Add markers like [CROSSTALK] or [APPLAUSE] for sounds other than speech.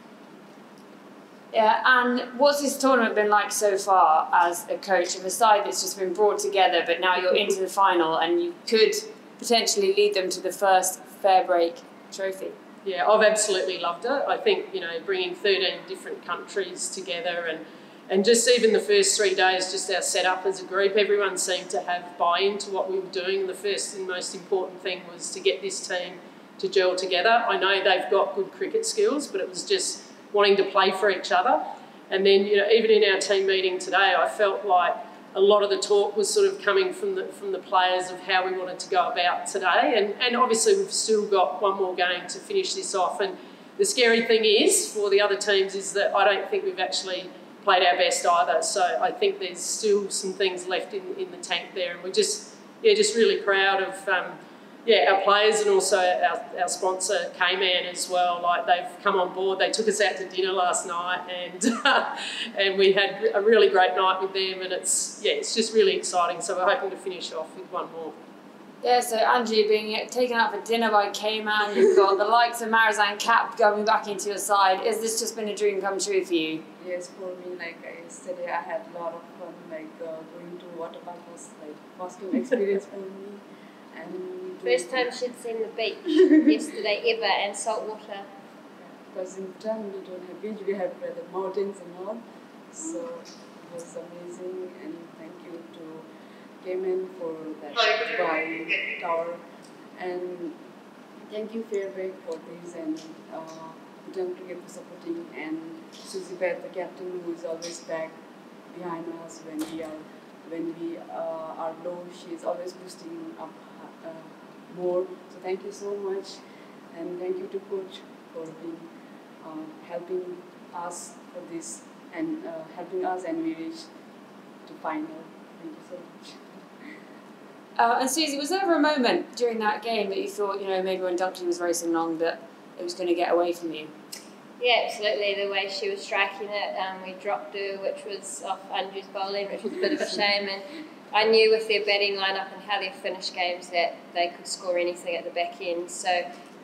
Yeah, and what's this tournament been like so far as a coach of a side that's just been brought together, but now you're into the final and you could potentially lead them to the first FairBreak trophy? Yeah, I've absolutely loved it. I think, you know, bringing 13 different countries together and and just even the first three days, just our setup as a group, everyone seemed to have buy into what we were doing. The first and most important thing was to get this team to gel together. I know they've got good cricket skills, but it was just wanting to play for each other. And then, you know, even in our team meeting today, I felt like a lot of the talk was sort of coming from the from the players of how we wanted to go about today. And and obviously we've still got one more game to finish this off. And the scary thing is for the other teams is that I don't think we've actually played our best either. So I think there's still some things left in, in the tank there, and we're just yeah just really proud of um, yeah our players and also our, our sponsor K-Man as well. Like they've come on board. They took us out to dinner last night, and [LAUGHS] and we had a really great night with them, and it's yeah it's just really exciting. So we're hoping to finish off with one more. Yeah, so Anju being taken out for dinner by K-Man, you've got the likes of Marizanne Kapp going back into your side. Is this just been a dream come true for you? Yes, for me, like yesterday I had a lot of fun, like uh, going to water park was like first time experience for me. And First time she'd seen the beach [LAUGHS] yesterday ever and salt water. Because in Bhutan we don't have beach, we have uh, the mountains and all. So it was amazing and thank you to K-Man for that Tower. And thank you FairBreak for this and uh, Cricket for supporting and Suzie Beth, the captain who is always back behind us when we are when we uh, are low. She is always boosting up uh, more. So thank you so much and thank you to coach for being uh, helping us for this and uh, helping us and we reach to final. Thank you so much. Uh, and Suzie, was there ever a moment during that game that you thought, you know, maybe when Dunkley was racing along that it was going to get away from you? Yeah, absolutely. The way she was striking it, um, we dropped her, which was off Anju's bowling, which was a bit of a shame. And I knew with their batting lineup and how they finished games that they could score anything at the back end. So